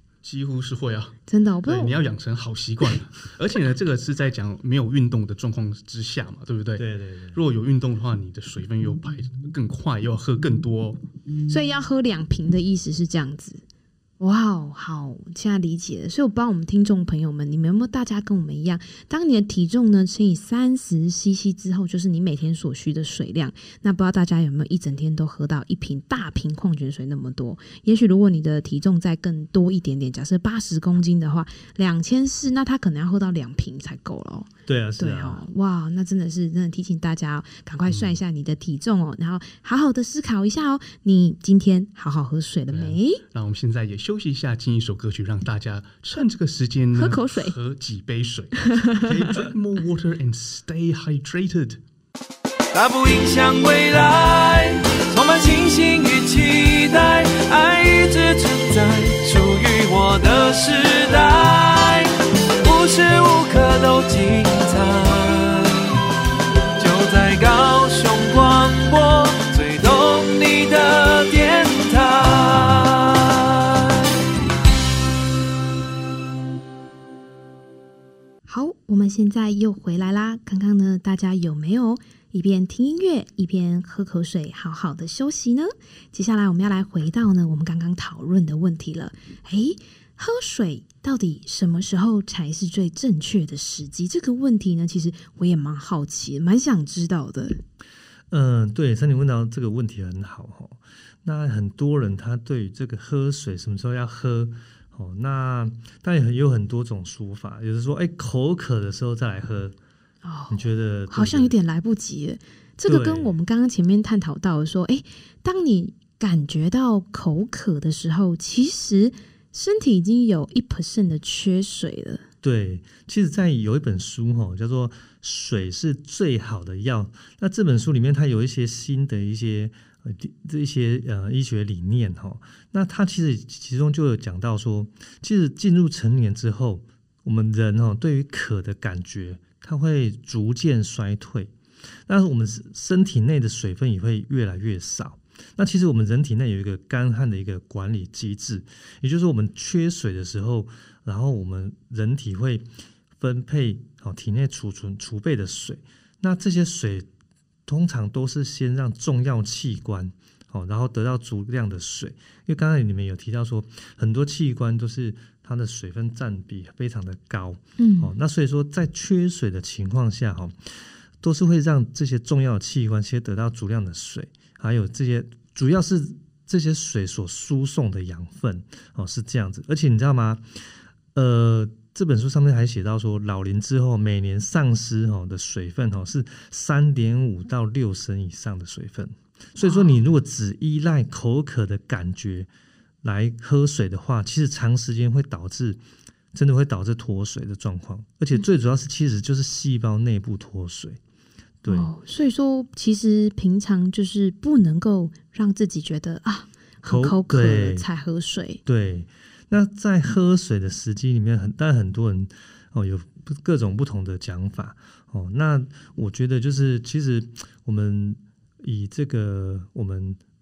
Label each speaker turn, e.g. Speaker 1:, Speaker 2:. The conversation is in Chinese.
Speaker 1: 几乎是会啊。
Speaker 2: 真的，我不知
Speaker 1: 对，
Speaker 2: 道
Speaker 1: 你。要养成好习惯。 而且呢，这个是在讲没有运动的状况之下嘛，对不对？
Speaker 3: 对对对，
Speaker 1: 如果有运动的话，你的水分又排更快，又要喝更多哦。
Speaker 2: 所以要喝两瓶的意思是这样子。哇哦，好，现在理解了。所以我不知道我们听众朋友们，你们有没有大家跟我们一样，当你的体重呢乘以三十 CC 之后，就是你每天所需的水量。那不知道大家有没有一整天都喝到一瓶大瓶矿泉水那么多？也许如果你的体重再更多一点点，假设八十公斤的话，两千四，那他可能要喝到两瓶才够了、哦。
Speaker 3: 对啊是
Speaker 2: 对
Speaker 3: 啊，嗯
Speaker 2: 哦，哇，那真的是真的提醒大家、哦，赶快算一下你的体重哦，然后好好的思考一下哦，你今天好好喝水了
Speaker 3: 啊
Speaker 2: 没？
Speaker 1: 那我们现在也休息一下，听一首歌曲，让大家趁这个时间呢
Speaker 2: 喝口水
Speaker 1: 喝几杯水 ，OK, drink more water and stay hydrated。
Speaker 4: 它不影响未来，充满信心与期待，爱一直存在，属于我的时代，无时无刻都精彩。就在高雄广播最懂你的电台。
Speaker 2: 好，我们现在又回来啦。刚刚呢，大家有没有一边听音乐一边喝口水，好好的休息呢？接下来我们要来回到呢我们刚刚讨论的问题了。诶，喝水到底什么时候才是最正确的时机？这个问题呢，其实我也蛮好奇，蛮想知道的。
Speaker 3: 嗯，对，三井问到这个问题很好哈。那很多人他对于这个喝水什么时候要喝，哦，那但也有很多种说法，有的说哎口渴的时候再来喝，
Speaker 2: 哦，
Speaker 3: 你觉得对不
Speaker 2: 好像有
Speaker 3: 对
Speaker 2: 点来不及耶。这个跟
Speaker 3: 对
Speaker 2: 我们刚刚前面探讨到的说，哎，当你感觉到口渴的时候，其实身体已经有一 percent 的缺水了。
Speaker 3: 对，其实，在有一本书哈、叫做《水是最好的药》。那这本书里面，它有一些新的一些呃地这一些呃医学理念哈、那它其实其中就有讲到说，其实进入成年之后，我们人哦对于渴的感觉，它会逐渐衰退。那我们身体内的水分也会越来越少。那其实我们人体内有一个干旱的一个管理机制，也就是我们缺水的时候，然后我们人体会分配好体内储存储备的水，那这些水通常都是先让重要器官好，然后得到足量的水，因为刚才你们有提到说，很多器官都是它的水分占比非常的高，哦
Speaker 2: 嗯，，
Speaker 3: 那所以说在缺水的情况下，哈，都是会让这些重要的器官先得到足量的水，还有这些主要是这些水所输送的养分，哦，是这样子。而且你知道吗？呃，这本书上面还写到说，老龄之后每年丧失哈的水分哈是三点五到六升以上的水分，所以说你如果只依赖口渴的感觉来喝水的话，其实长时间会导致。真的会导致脱水的状况，而且最主要是，其实就是细胞内部脱水。对，
Speaker 2: 哦，所以说其实平常就是不能够让自己觉得啊很
Speaker 3: 口
Speaker 2: 口渴了
Speaker 3: 对
Speaker 2: 才喝水。
Speaker 3: 对，那在喝水的时机里面很，但很多人哦有不各种不同的讲法哦。那我觉得就是，其实我们以这个我们